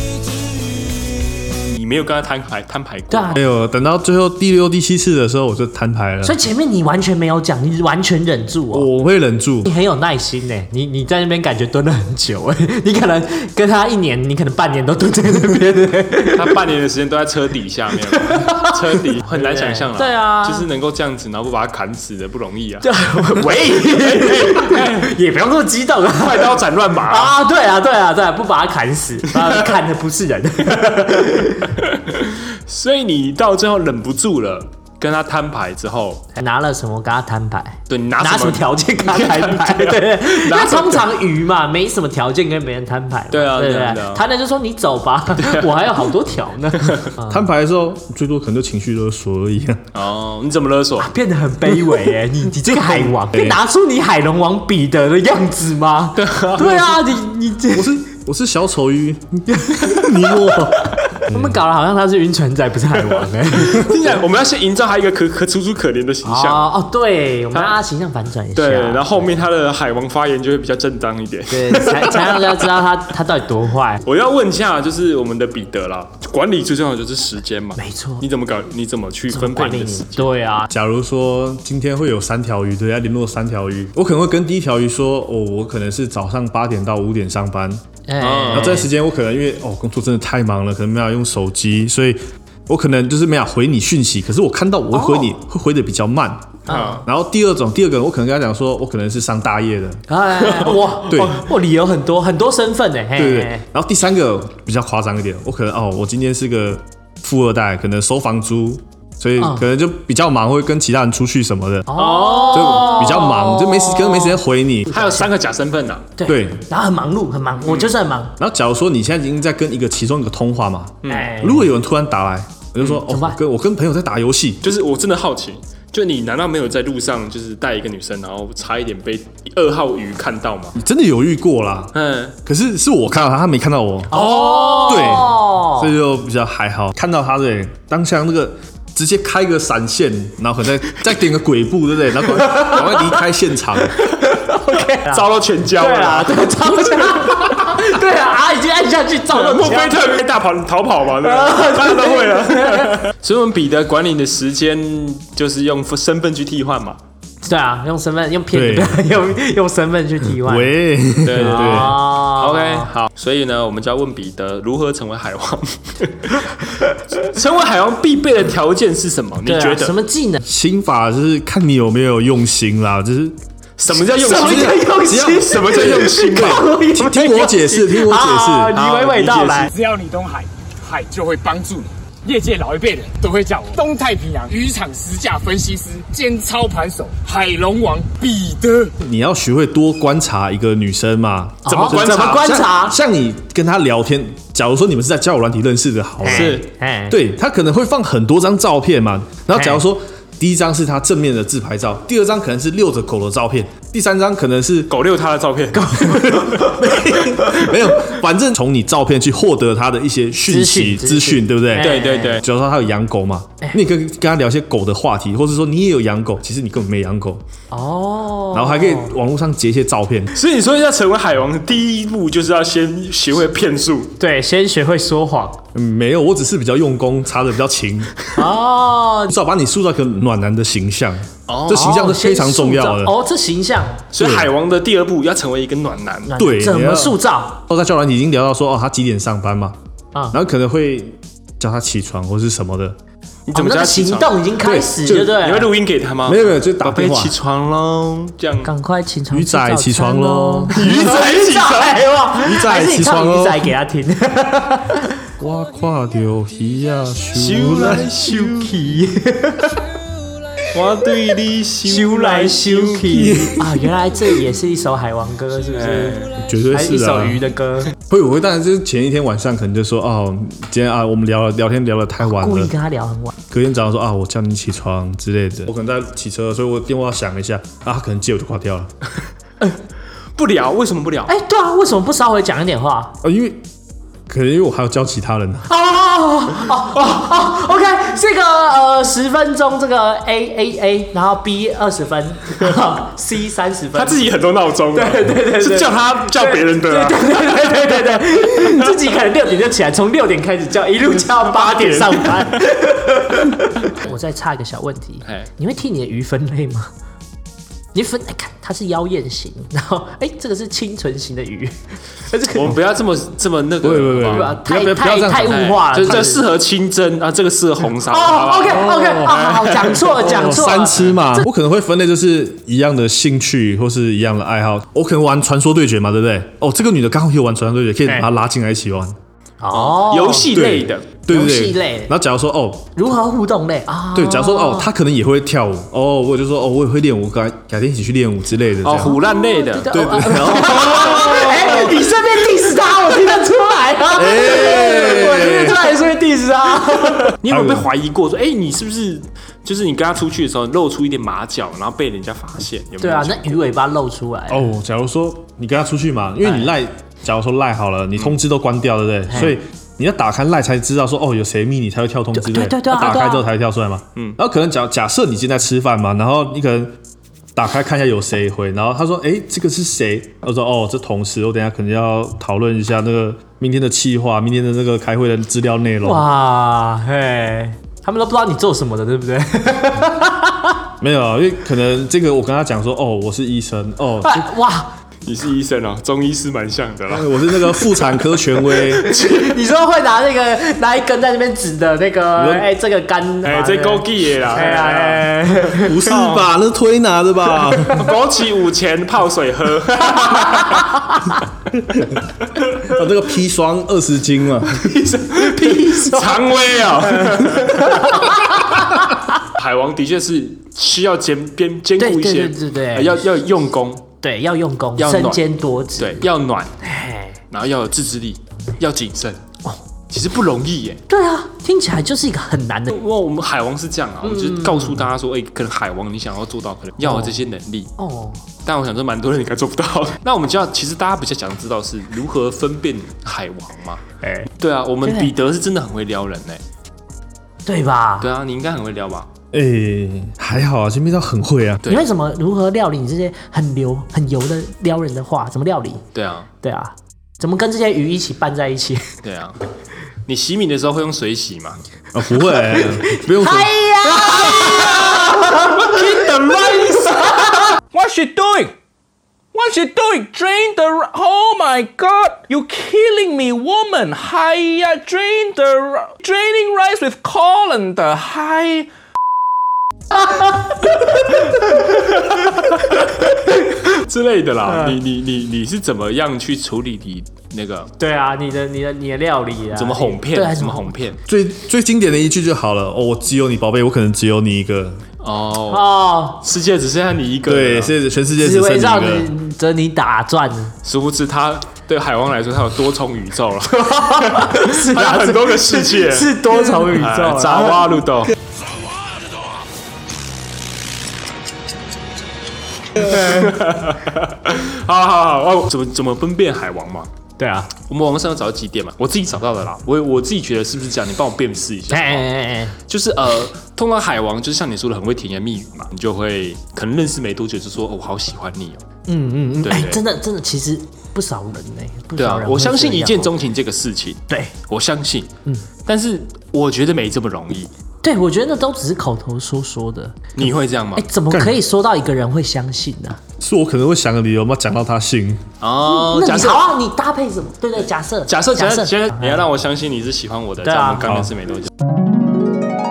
你没有跟他摊牌摊牌过。 对啊哎，呦，等到最后第六、第七次的时候，我就摊牌了。所以前面你完全没有讲，你完全忍住哦。我会忍住你，很有耐心呢，你你在那边感觉蹲了很久哎， 你可能跟他一年，你可能半年都蹲在那边 哎他半年的时间都在车底下 面，车底很难想象了。对啊就是能够这样子，然后不把他砍死的不容易啊。 对啊， 喂，也不要那么激动啊！快刀斩乱麻啊！啊，对啊，对啊，对啊，不把他砍死，把他砍的不是人。所以你到最后忍不住了，跟他摊牌之后，拿了什么跟他摊牌？对你拿拿什么条件跟他摊 牌？对，对啊拿那什么通常鱼嘛，没什么条件跟别人摊牌嘛。对啊对对啊不对啊对，摊了就说你走吧， 我还有好多条呢。摊牌的时候最多可能就情绪勒索而已、啊。哦，你怎么勒索？变得很卑微哎，你你这个海 王，可以拿出你海龙王比得的样子吗？对啊，你你这 嗯我是我是小丑鱼， 你我他们搞得好像他是晕船仔，不是海王 哎。听起来我们要先营造他一个可可楚楚可怜的形象。哦哦，对，我们让他形象反转一下，对，然后后面他的海王发言就会比较正当一点。对才才让大家知道他他到底多坏。我要问一下，就是我们的彼得啦，管理最重要的就是时间嘛。没错你怎么搞？你怎么去分配管你理的时你间？，对啊，假如说今天会有三条鱼，对，要联络三条鱼，我可能会跟第一条鱼说，哦，我可能是早上八点到五点上班，哎、哦然后这段时间我可能因为哦工作真的太忙了，可能没有用手机，所以我可能就是没有回你讯息。可是我看到我会回你，哦会回的比较慢。嗯啊，然后第二种，第二个我可能跟他讲说，我可能是上大夜的，哎，哇，对哇，我理由很多，很多身份呢，嘿，对对对。然后第三个比较夸张一点，我可能哦，我今天是个富二代，可能收房租，所以可能就比较忙，会跟其他人出去什么的，哦就比较忙，就没时，可能没时间回你。还有三个假身份呐、啊对对然后很忙碌，很忙，我就是很忙，然后假如说你现在已经在跟一个其中一个通话嘛，哎、如果有人突然打来，我就说哦，嗯怎么我办跟我跟朋友在打游戏，就是我真的好奇，就你难道没有在路上就是带一个女生，然后差一点被二号鱼看到吗？真的有遇过啦，嗯，可是是我看到他，他没看到我，哦，对所以就比较还好。看到他对，当下那个直接开个闪现，然后可能再再点个鬼步，对不对？然后 赶快赶快离开现场。遭到全交对了 啦，啦。对，照不下，对啊，啊，已经按下去照了，莫非特别大跑逃跑嘛？ 对吧大家都会了。 所以我们彼得管理你的时间就是用身份去替换嘛。对啊，用身份，用骗你的，对用用身份去替换，喂，对对对。哦 OK，好，啊所以呢，我们就要问彼得如何成为海 王。成为海王必备的条件是什么？你对啊觉得？什么技能？心法就是看你有没有用心啦，就是什么叫用什么心？叫用只要心？什么叫用心啊？对听 听我解 释听我解释你好娓娓道你解释来。只要你懂海，海就会帮助你。业界老一辈人都会叫我东太平洋渔场实价分析师兼操盘手海龙王彼得。你要学会多观察一个女生嘛，怎么哦观察怎么观察像？像你跟她聊天，假如说你们是在交友软体认识的，好了，是哎，对她可能会放很多张照片嘛，然后假如说。第一张是她正面的自拍照，第二张可能是遛着狗的照片，第三张可能是 狗遛他的照片，没有，反正从你照片去获得他的一些讯息资讯资讯，对不对哎？对对对假如说他有养狗嘛，你也可以跟他聊一些狗的话题，或者说你也有养狗，其实你根本没养狗，哦，然后还可以网络上截一些照片。 所以你说要成为海王的第一步，就是要先学会骗术。对，先学会说谎嗯没有，我只是比较用功，查的比较勤，哦。至少把你塑造一个暖男的形象。哦，这形象是非常重要的。哦，这形象所以海王的第二步要成为一个暖男，对怎你么要塑造？哦，在教软体已经聊到说，哦，他几点上班嘛，啊然后可能会叫他起床或是什么的。你我怎么们那叫个他起行床？动已经开始，对对就不对？你会录音给他吗？没有没有，就打宝电贝话起。床喽，这样。赶快起床，鱼吃早仔餐起床 喽咯！鱼仔起床，哇！鱼仔还是你起唱床鱼咯仔给他听。我看到鱼啊，修想来修去，我对你修修来来修修去去。 啊，原来这也是一首海王歌，是不是？绝对还是一是首啊。鱼的歌，会我会，当然就是前一天晚上可能就说哦，今天啊我们聊了聊天聊得太晚故意了，跟他聊很晚。隔天早上说啊我叫你起床之类的。我可能在骑车，所以我电话响一下，啊他可能接我就挂掉了。不聊，为什么不聊？哎，对啊，为什么不稍微讲一点话？啊，因为可能因为我还要教其他人啊，哦哦哦哦哦，OK，这个呃十分钟，这个 A A A，然后 B 二十分，C 三十分，他自己很多闹钟，对对对，是叫他叫别人的啊。对对对对，你自己可能六点就起来，从六点开始叫，一路叫到八点上班。我再插一个小问题哎，你会替你的鱼分类吗？你分哎看它是妖艳型，然后哎这个是清纯型的鱼，这我个们不要这么这么那个，不会不会不会好不不好会啊不太要不要太这样太讲物化了，就是太这适合清蒸啊，这个适合红烧。哦好不，OK 好 OK，哦好，讲错了讲错了三，吃嘛，我可能会分类就是一样的兴趣或是一样的爱好，我可能玩传说对决嘛，对不对？哦，这个女的刚好有玩传说对决，可以把她拉进来一起玩，哦，游戏类的，对不游戏对？类然后假如说哦，如何互动类啊？对，假如说哦，他可能也会跳舞哦，我就说哦，我也会练舞，改改天一起去练舞之类的。这哦，样虎烂类的，对对，哎，你顺便 diss 他，我听得出来啊，我听得出来，顺便 diss 他。你有没有被怀疑过？说，哎，你是不是就是你跟他出去的时候露出一点马脚，然后被人家发现？有没有对啊，那鱼尾巴露出来，哦，假如说你跟他出去嘛，因为你哎赖，假如说赖好了，你通知都关掉，对不对？所以你要打开赖才知道说哦有谁密你才会跳通知，对不对对对啊要打开之后才会跳出来嘛。嗯，然后可能假假设你今天在吃饭嘛，然后你可能。打开看一下有谁回，然后他说：“哎、这个是谁？”我说：“哦，这同事，我等一下可能要讨论一下那个明天的计划，明天的那个开会的资料内容。”哇嘿，他们都不知道你做什么的，对 不对？没有，啊，因为可能这个我跟他讲说，哦，我是医生，哦，哎哇，你是医生哦，中医师蛮像的啦。我是那个妇产科 权威，你说会拿那个拿一根在那边指的那个，你说哎，这个杆，哎，这勾记的啦，哎呀，哎不是吧？那推拿的吧？枸杞五钱泡水 喝， 啊，这个砒霜二十斤啊，常威啊！ 海王的确是需要兼边兼顾一些，对对对对对呃要要用功，对，要用功，要暖身兼多职，对，要暖，哎，然后要有自制力，要谨慎。哦其实不容易耶，对啊，听起来就是一个很难的因为我们海王是这样嗯啊，我们就是告诉大家说，哎、可能海王你想要做到，可能要有这些能力，哦。但我想说蛮多人应该做不到。 那我们就要，其实大家比较想知道是如何分辨海王嘛？哎，对啊，我们对彼得是真的很会撩人哎，对吧？对啊，你应该很会撩吧？ 哎、还好啊，前面倒很会啊，对你为什么如何料理你这些很流很油的撩人的话？怎么料理？对啊，对啊，怎么跟这些鱼一起拌在一起？对啊。你洗米的时候会用水洗吗？啊，不会、 不用说，哎 What's she doing? What's she doing? Drain the. r- Oh my god! You killing me, woman! Hiya, drain the. r- Draining rice with colander. Hi. 之类的啦。你你你你是怎么样去处理你那个对啊，你的你的你的料理啊，怎么哄骗？对啊，怎么哄骗？最最经典的一句就好了哦，我只有你宝贝，我可能只有你一个。哦，哦，世界只剩下你一个人对，啊了。现在全世界只只剩你围一绕个。你着你打转，殊不知他对海王来说，他有多重宇宙了， 是啊他有很多个世界。是多重宇宙哎啊，扎哇路 豆，好好好，哦，怎么怎么分辨海王嘛？对啊，我们网上有找到几点嘛？我自己找到的啦，我我自己觉得是不是这样？你帮我辨识一下哎。哎哎哎，就是呃，通常海王就是像你说的很会甜言蜜语嘛，你就会可能认识没多久就说、哦、我好喜欢你哦。嗯嗯嗯，对哎，对真的真的，其实不少人呢，不对少啊人，会我相信这一样见，钟情这个事情，对我相信，嗯，但是我觉得没这么容易。对，我觉得那都只是口头说说的，你会这样吗哎，？怎么可以说到一个人会相信呢？是我可能会想个理由吗？讲到他信，哦，那假你设好啊，你搭配什么？对对，假设假设假假设，设嗯现在你要让我相信你是喜欢我的，对啊在我们刚认识没多久。